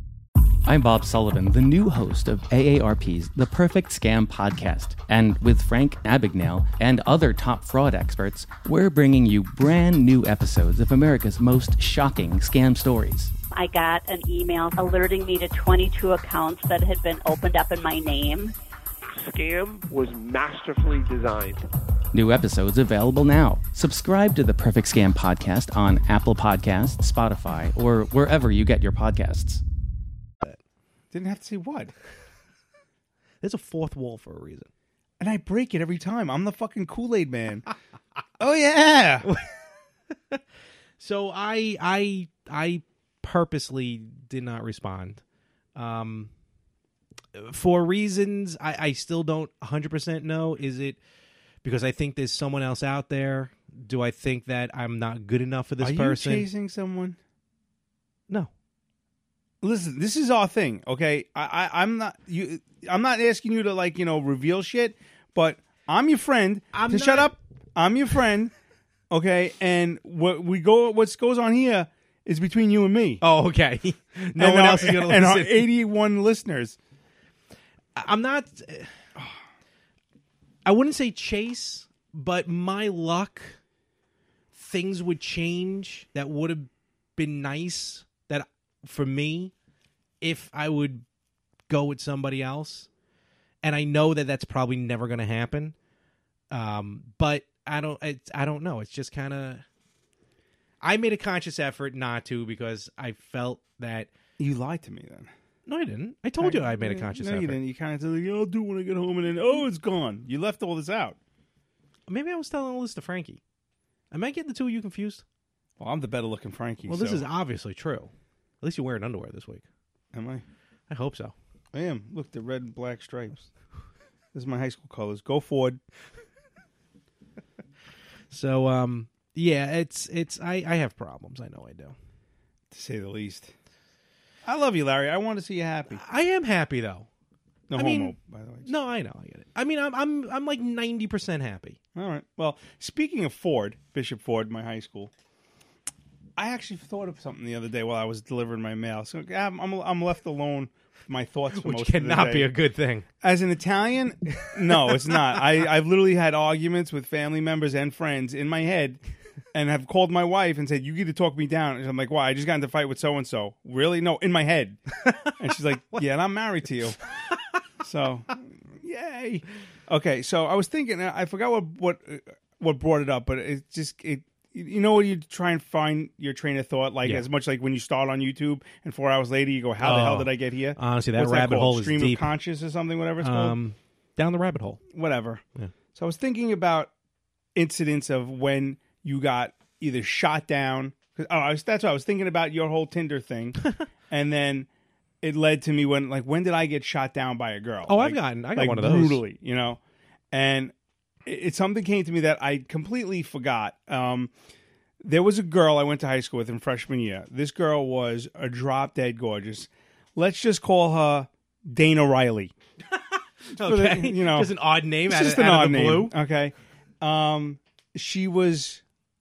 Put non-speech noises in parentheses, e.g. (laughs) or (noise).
I'm Bob Sullivan, the new host of AARP's The Perfect Scam Podcast. And with Frank Abagnale and other top fraud experts, we're bringing you brand new episodes of America's most shocking scam stories. I got an email alerting me to 22 accounts that had been opened up in my name. scam was masterfully designed. New episodes available now. Subscribe to the Perfect Scam podcast on Apple Podcasts, Spotify, or wherever you get your podcasts. Didn't have to say what. There's a fourth wall for a reason. And I break it every time. I'm the fucking Kool Aid man. oh yeah. (laughs) So I I I purposely did not respond. Um for reasons I, I still don't 100% know. Is it because I think there's someone else out there? Do I think that I'm not good enough for this Are person? you chasing someone? no. Listen, this is our thing, okay? I, I I'm not you. I'm not asking you to like you know reveal shit, but I'm your friend. I'm So shut not- up. I'm your friend, okay? And what we go, what goes on here is between you and me. (laughs) Oh, okay. no And one our- else is going to listen. (laughs) And our 81 listeners. I'm not. I wouldn't say chase, but my luck, things would change that would have been nice that for me if I would go with somebody else. And I know that that's probably never going to happen. Um, but I don't. It's, I don't know. It's just kind of. I made a conscious effort not to because I felt that. You lied to me then. No, I didn't. I told you I made a conscious no, effort. you didn't. You kind of said, like, I'll do when I get home, and then, oh, it's gone. You left all this out. Maybe I was telling all this to Frankie. Am I getting the two of you confused? Well, I'm the better looking Frankie. Well, this so- is obviously true. At least you're wearing underwear this week. Am I? I hope so. I am. Look, the red and black stripes. This is my high school colors. Go forward. So, um, yeah, it's it's. I I have problems. I know I do. to say the least. I love you, Larry. I want to see you happy. I am happy though. No I homo, mean- by the way. No, I know. I get it. I mean, I'm I'm I'm like ninety percent happy. All right. Well, speaking of Ford, Bishop Ford, my high school, I actually thought of something the other day while I was delivering my mail. So I'm, I'm, I'm left alone with my thoughts for (laughs) Which most of the cannot day. be a good thing. As an Italian, no, it's not. I, I've literally had arguments with family members and friends in my head and have called my wife and said, You need to talk me down. And I'm like, Why? I just got into a fight with so and so. Really? No, in my head. And she's (laughs) like, Yeah, and I'm married to you. So, yay. Okay, so I was thinking, I forgot what what uh, what brought it up, but it just it. You know when you try and find your train of thought, like Yeah. as much like when you start on YouTube and four hours later you go, "How the hell Oh. did I get here?" Honestly, that What's rabbit called? hole is Stream deep. of conscious or something, whatever it's called Um, down the (laughs) rabbit hole. whatever. So I was thinking about incidents of when you got either shot down. 'cause- oh, I was, that's what I was thinking about your whole Tinder (laughs) thing, and then it led to me when like when did I get shot down by a girl? Oh, I've Like- gotten- I got like one of those. brutally, you know. And it, it something came to me that I completely forgot. Um, there was a girl I went to high school with in freshman year. This girl was a drop dead gorgeous. Let's just call her Dana Riley. for the- Okay, you know, just an odd name it's out, just an of, out odd of the name. blue. Okay. Um, she was